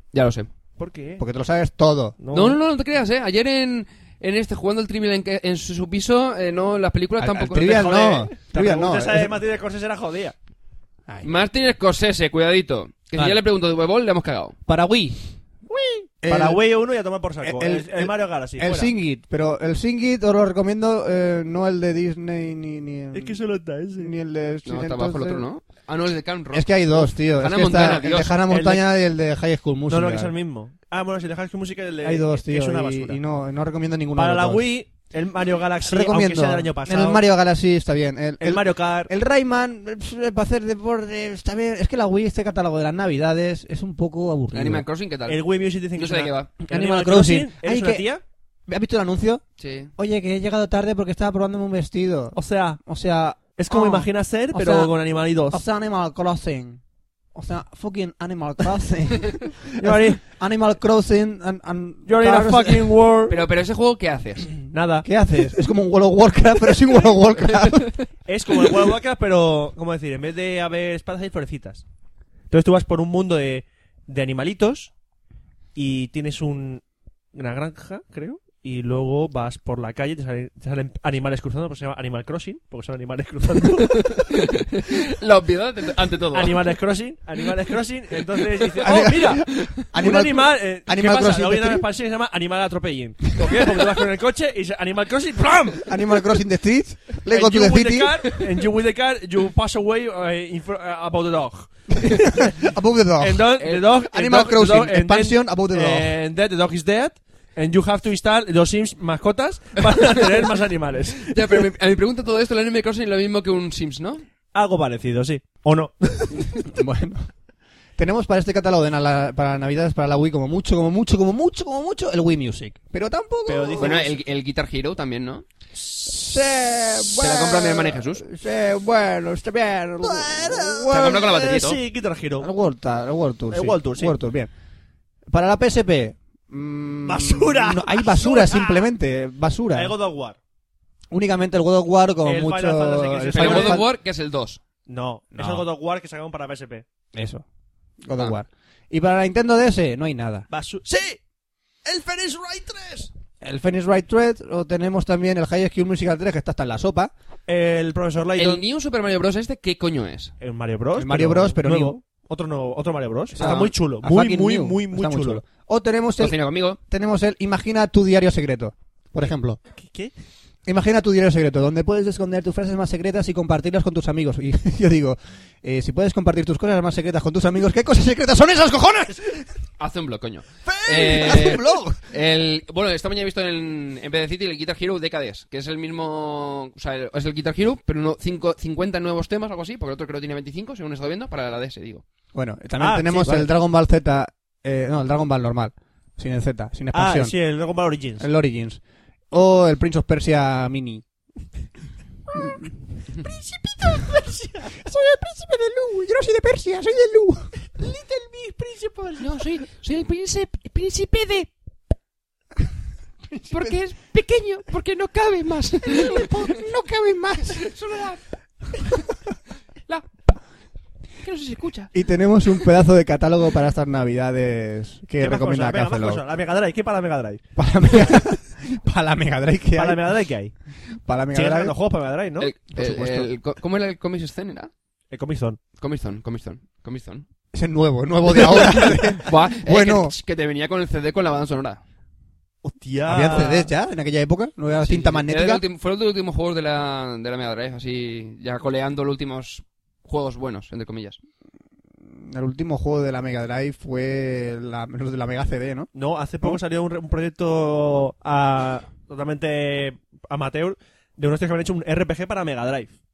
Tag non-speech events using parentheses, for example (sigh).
Ya lo sé. ¿Por qué? porque te lo sabes todo. No, no, no, no te creas, ¿eh? Ayer en, en este, jugando el Trivial en, que- en su, su piso, eh, no, las películas Al- tampoco... al Trivial no, ¿eh? La trivial no. pregunta esa de es- Matilde Corsés era jodida. Martin Scorsese, cuidadito. Que si Vale. ya le pregunto de huevón, le hemos cagado. Para Wii. Para Wii 1 ya toma por saco. el- El, el Mario Galaxy. el fuera. Singit, pero el Singit os lo recomiendo, eh, no el de Disney ni, ni, el- Es que solo está ese. ni el de. No, está abajo el otro, ¿no? Ah, no, el de Camp Rock. Es que hay dos, tío. Es Hannah que está Montana, el Dios. de Hannah El de- Montana y el de High School No, Musical. no, que es el mismo. Ah, bueno, si le dejas que música el de- Hay dos, que tío. Es una y- basura. Y, no, no recomiendo ninguno Para de los la dos. Wii, el Mario Galaxy, aunque recomiendo. sea del año pasado. El Mario Galaxy está bien. El, el Mario Kart. el Rayman, eh, para hacer deporte, está bien. Es que la Wii, este catálogo de las navidades, es un poco aburrido. Animal Crossing, ¿qué tal? El Wii Music dicen que No sé es de qué una- va. que Animal Crossing. ¿Eres Ay, una que- tía? ¿Has visto el anuncio? Sí. Oye, que he llegado tarde porque estaba probándome un vestido. O sea, O sea, es como Oh. imagina ser, O pero sea- con animalitos. O sea, Animal Crossing. O sea, fucking Animal (laughs) Crossing. Yo haré- (laughs) Animal Crossing and, and You're in a cars. fucking (laughs) world. Pero, pero ese juego, ¿qué haces? Nada. ¿Qué haces? Es como un World of Warcraft, pero sin World of Warcraft. Es como el World of Warcraft, pero, ¿cómo decir? En vez de haber espadas, hay florecitas. Entonces tú vas por un mundo de, de animalitos y tienes un, una granja, creo, y luego vas por la calle, te salen, te salen animales cruzando, pues se llama Animal Crossing, porque son animales (laughs) cruzando. La obviedad ante- ante todo. animales Crossing, Animales Crossing, (laughs) entonces dices, ¡oh, mira! un Animal- animal, eh, Animal ¿qué pasa? Crossing Luego viene Street. una expansión que se llama Animal Atropelling. ¿Por qué? Porque tú vas con el coche y se- Animal Crossing, ¡plam! Animal Crossing the Streets, (laughs) Lego And to you the with City, the car, and you with the car, you pass away eh, in fr- eh, about the dog. Above the Dog. And then the dog, and Eh, Animal dog- the Crossing, dog- and expansion then- about the dog. And then the dog is dead. And you have to install los Sims mascotas para (laughs) tener más animales. Ya, pero mi- a mi pregunta todo esto, el anime Crossing es lo mismo que un Sims, ¿no? Algo parecido, sí. ¿O (laughs) no? (laughs) Pues, Bueno. Tenemos para este catálogo de nala- para Navidades, para la Wii, como mucho, como mucho, como mucho, como mucho, el Wii Music. Pero tampoco... Pero (laughs) dice- Bueno, el, el Guitar Hero también, ¿no? Sí, Te la compra mi hermana y Jesús. Sí, bueno, está bien. Te la compro con la batería. Eh, y todo. sí, Guitar Hero. El World, Tour- el World Tour, El sí. World Tour, sí. bien. Para la PSP... mm, Basura. no, hay basura, Basura. simplemente. Basura. El Eh, God of War. Únicamente el God of War, como El Final mucho... Fantasy que se Pero Pero el Final el God Fan- of War, que es el 2. No, es No. el God of War que sacaron para PSP. Eso. God of Ah. War. Y para la Nintendo DS, no hay nada. Basu- ¡Sí! ¡El Phoenix Wright 3! El Phoenix Wright Thread, o tenemos también el High School Musical 3, que está hasta en la sopa. El Profesor Layton. El New Super Mario Bros. este, ¿qué coño es? El Mario Bros. El Mario Bros, pero nuevo. new. Otro nuevo, otro Mario Bros. Ah, Está muy chulo. a Muy, fucking muy, new. muy, Está muy chulo. O tenemos el, Cocina conmigo. tenemos el Imagina tu diario secreto, por ejemplo. ¿Qué? qué? Imagina tu diario secreto, donde puedes esconder tus frases más secretas y compartirlas con tus amigos. Y (laughs) yo digo, eh, si puedes compartir tus cosas más secretas con tus amigos, ¿qué cosas secretas son esas cojones? Haz un blog, coño. ¡Eh! Eh, Haz un blog. El, bueno, esta mañana he visto en, en PC City el Guitar Hero DKDs, que es el mismo. O sea, el- es el Guitar Hero, pero uno, cinco- 50 nuevos temas, algo así, porque el otro creo que tiene 25, según he estado viendo, para la DS, digo. Bueno, eh, también Ah, tenemos sí, vale. el Dragon Ball Z, eh, no, el Dragon Ball normal, sin el Z, sin Ah, expansión. sí, el Dragon Ball Origins. El Origins. O el Prince of Persia (laughs) Mini. Soy el príncipe de Lu. Yo no soy de Persia, soy de Lu. Little Big Principal. No, soy, soy el príncipe, príncipe de. Porque es pequeño, porque no cabe más. No cabe más. Solo la. La. Que no se escucha. Y tenemos un pedazo de catálogo para estas navidades ¿Qué que más recomienda cosas? Venga, más Cafelo. cosas. La Mega Drive. ¿Qué para la Mega Drive? Para, la Mega- (laughs) para la Mega Drive que ¿Para la hay. Mega Drive qué hay? Para la Mega Siguen Drive. sacando juegos para Mega Drive, ¿no? El- Por supuesto. el- co- ¿Cómo era el Comic Scene? ¿Era? El Comic Zone. Comic Zone, Comic Zone, Comic Zone. Ese nuevo, nuevo de (laughs) ahora. Buah, eh, Bueno. que, que te venía con el CD con la banda sonora. Hostia. ¿Había CDs ya en aquella época? ¿No había Sí, cinta sí. Era del magnética? último- Fue uno de los últimos juegos de la, de la Mega Drive, así, ya coleando los últimos juegos buenos, entre comillas. El último juego de la Mega Drive fue la, los de la Mega CD, ¿no? No, hace poco salió un, re- un proyecto ah, totalmente amateur de unos tíos que habían hecho un RPG para Mega Drive.